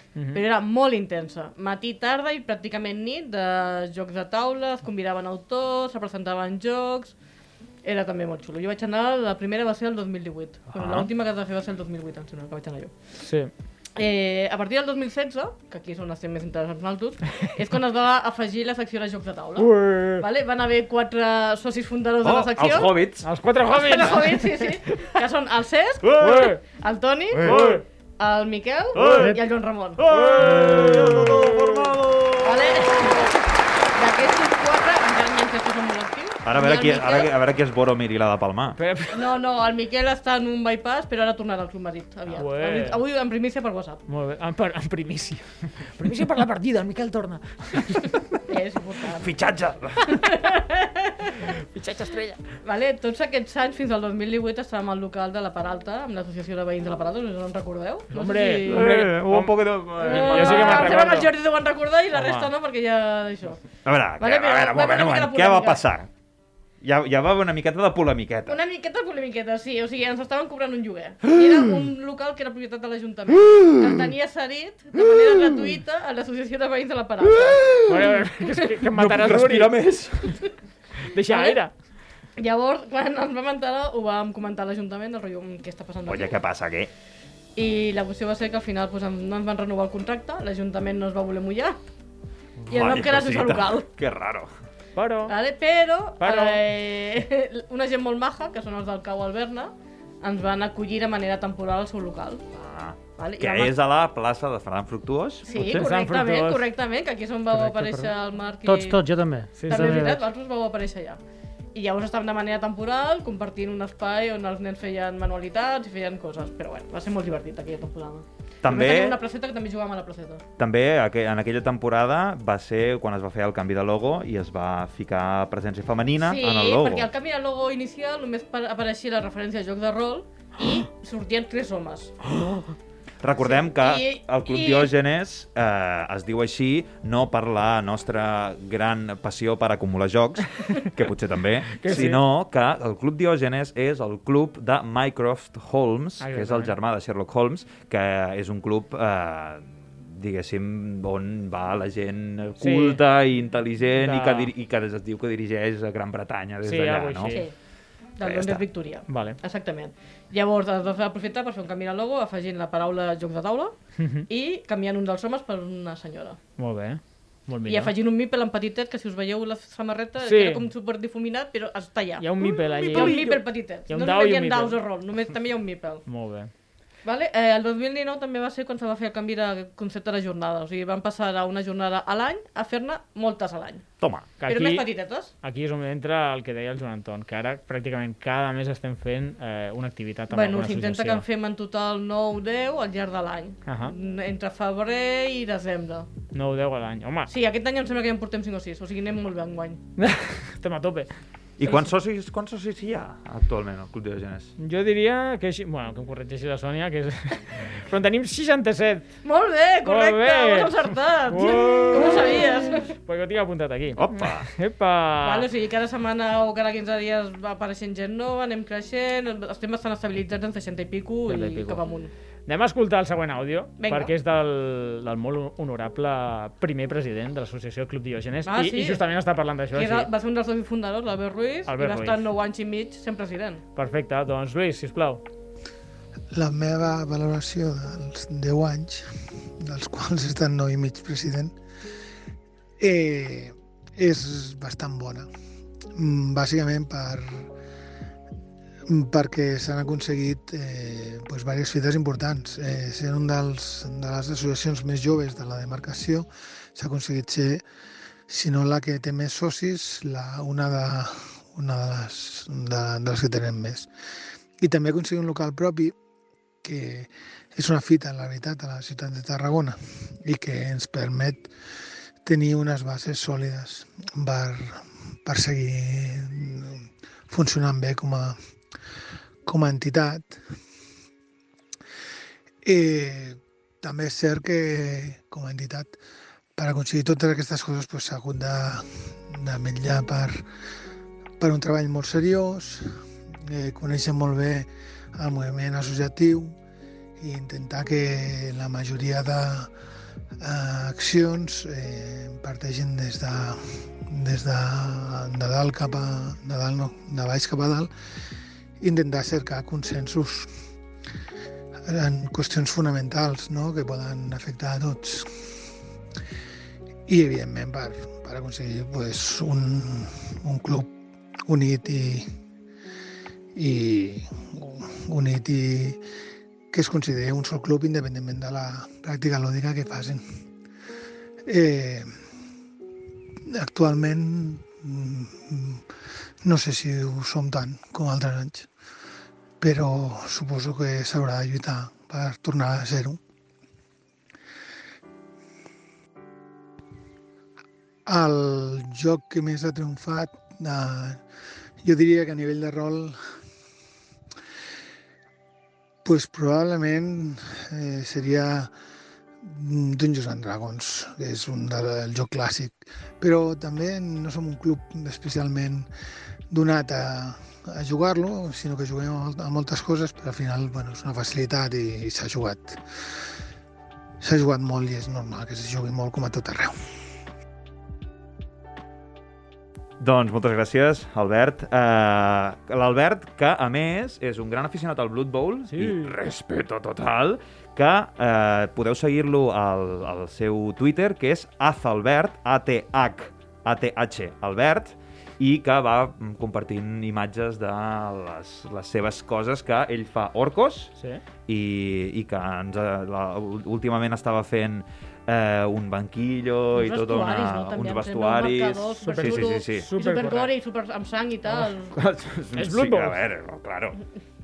Mhm. però era molt intensa. Matí, tarda i pràcticament nit, de jocs de taula, es convidaven autors, se presentaven jocs... Era també molt xulo. Jo vaig anar, la primera va ser el 2018. Ah. Bueno, l'última que es va fer va ser el 2008, em sembla que vaig anar jo. Sí. Eh, a partir del 2016, que aquí és on estem més interessants nosaltres, és quan es va afegir la secció de jocs de taula. Ue. Vale? Van haver quatre socis fundadors de Oh, la secció. els hobbits. Els quatre hobbies! Els hobbits, sí, sí. Que són el Cesc, Ue. el Toni, Ue. el Miquel i el Joan Ramon. Vale? D'aquestos quatre, encara n'hi ha tres que són molt actius. Ara a Hi ha veure el qui, Miquel- ara, a veure qui és Boromir i la de Palmar. Espera, No, no, el Miquel està en un bypass, però ara tornarà al Club Madrid, aviat. Ah, ué. Avui- Avui en primícia per WhatsApp. Molt bé, en, per, en primícia. Primícia per la partida, el Miquel torna. Eh, És important. Fitxatge! Vale, tots aquests anys, fins al 2018, estàvem al local de la Peralta, amb l'associació de veïns de la Peralta, no sé si en recordeu. No sé Hombre, si- hombre. Eh, hubo un poquito... Eh, Jo sí que me'n em sembla que recordo. el Jordi ho van recordar i la Home. resta no, perquè ja... Això. A veure, a Vale, veure, però a veure, un va moment, una un mica de moment. Què va polèmica. passar? Ja, ja va haver una miqueta de polemiqueta. Una miqueta polemiqueta, sí. O sigui, ens estaven cobrant un lloguer. I era un local que era propietat de l'Ajuntament. Que el tenia cedit de manera gratuïta a l'Associació de Veïns de la Parada. Bueno, eh, que, es- que, que em mataràs no Ruri. més. Deixa aire. Llavors, quan ens vam enterar, ho vam comentar a l'Ajuntament, del rotllo, "Mm, què està passant Oye, aquí? què passa, què? I la qüestió va ser que al final doncs, no ens van renovar el contracte, l'Ajuntament no es va voler mullar, i ens Vaya vam quedar sense cosita. local. Que raro. Però... Vale? Però, Però- Eh, una gent molt maja, que són els del Cau Alberna, ens van acollir de manera temporal al seu local. Ah. Vale? I Que vam- és a la plaça de Ferran Fructuós. Sí, Potser ens han correctament, fructuós. correctament, que aquí és on vau Correcte, aparèixer correcte. el Marc i... Tots, tots, jo també. Sí, També també és veritat, vaig. vosaltres vau aparèixer allà. I llavors estàvem de manera temporal, compartint un espai on els nens feien manualitats i feien coses. Però bueno, va ser molt divertit aquella temporada. També- Tenim una placeta que també jugàvem a la placeta. També aqu- en aquella temporada va ser quan es va fer el canvi de logo i es va ficar presència femenina sí, en el logo. perquè al canvi de logo inicial només pa- apareixia la referència a joc de rol i sortien tres homes. Recordem que I- el Club i- Diògenes eh, es diu així no per la nostra gran passió per acumular jocs, que potser també, Que sí. sinó que el Club Diògenes és el club de Mycroft Holmes, Ah, que és el exactament. germà de Sherlock Holmes, que és un club... Eh, diguéssim, on va la gent Sí. culta i intel·ligent i, De- que dir- i que es diu que dirigeix a Gran Bretanya des Sí, d'allà, algo no? així. Sí. Ja Del Londres està. Victoria. Vale. Exactament. Llavors es va fer aprofitar per fer un canvi de logo afegint la paraula joc de taula Mhm. i canviant un dels homes per una senyora. Molt bé. Molt I afegint un mipel en petitet, que si us veieu la samarreta, Sí. sí. era com super difuminat, però està allà. Hi ha un mipel allà. Hi ha un mipel petitet. Hi ha un no dau i només un hi ha mipel. daus de rol, només també hi ha un mipel. Molt bé. Vale? Eh, el 2019 també va ser quan se va fer el canvi de concepte de jornada. O sigui, van passar d'una jornada a l'any a fer-ne moltes a l'any. Toma. Que Però més petitetes. Aquí és on entra el que deia el Joan Anton, que ara pràcticament cada mes estem fent eh, una activitat amb Bueno, alguna s'intenta associació. que en fem en total 9-10 al llarg de l'any. Ahà. Entre febrer i desembre. 9 10 a l'any. Home, Sí, aquest any em sembla que ja en portem 5 o 6, o sigui, anem molt bé enguany. estem a tope. I quants socis, quants socis hi ha actualment al Club Diogenes? Jo diria que... així- Bueno, que em corregeixi la Sònia, que és... Però en tenim 67. Molt bé, Molt correcte, bé. ho has encertat. Uau. Com ho sabies? Perquè ho tinc apuntat aquí. Opa! Epa! Vale, o sigui, cada setmana o cada 15 dies va apareixent gent nova, anem creixent, estem bastant estabilitzats en 60 i pico 60 i i pico. cap amunt. Anem a escoltar el següent àudio, Vinga. perquè és del, del molt honorable primer president de l'associació Club Diogenes, Ah, i, sí? i justament està parlant d'això. Que era, Sí. va ser un dels dos fundadors, l'Albert Ruiz, Albert i va estar Ruiz. 9 anys i mig sent president. Perfecte, doncs Lluís, sisplau. La meva valoració dels 10 anys, dels quals he estat 9 i mig president, eh, és bastant bona. Mm, Bàsicament per, perquè s'han aconseguit eh, doncs, diverses fites importants. Eh, sent un dels, de les associacions més joves de la demarcació, s'ha aconseguit ser, si no la que té més socis, la, una, de, una de, les, de, de les que tenen més. I també aconseguir un local propi que és una fita, en la veritat, a la ciutat de Tarragona i que ens permet tenir unes bases sòlides per, per seguir funcionant bé com a, com a entitat. Eh, també és cert que com a entitat per aconseguir totes aquestes coses doncs, s'ha hagut de, de vetllar per, per un treball molt seriós, eh, conèixer molt bé el moviment associatiu i intentar que la majoria de eh, accions eh, parteixin des de, des de, de dalt cap a de dalt no, de baix cap a dalt intentar cercar consensos en qüestions fonamentals no? que poden afectar a tots i evidentment per, per aconseguir pues, un, un club unit i, i unit i que es consideri un sol club independentment de la pràctica lúdica que facin. Eh, actualment mm, no sé si ho som tant com altres anys, però suposo que s'haurà de lluitar per tornar a ser-ho. El joc que més ha triomfat, eh, jo diria que a nivell de rol pues probablement eh, seria mm, Dungeons and Dragons, que és un del del joc clàssic, però també no som un club especialment donat a, a jugar-lo, sinó que juguem a, mol- a moltes coses, però al final bueno, és una facilitat i, i s'ha jugat. S'ha jugat molt i és normal que s'hi jugui molt com a tot arreu. Doncs moltes gràcies, Albert. Uh, L'Albert, que a més és un gran aficionat al Blood Bowl, sí. i respeto total, que uh, podeu seguir-lo al, al seu Twitter, que és azalbert, A-T-H, A-T-H, Albert, i que va mm, compartint imatges de les, les seves coses que ell fa orcos, Sí. i, i que ens, eh, la, últimament estava fent eh, un banquillo Uns Oh, i tot una, vestuaris, no? També em uns sembla, uns vestuaris. marcadors, sí, sí, sí, superxulos, sí. I supergore i super amb sang i tal. És Blood Bowl. Sí, a veure, no, claro.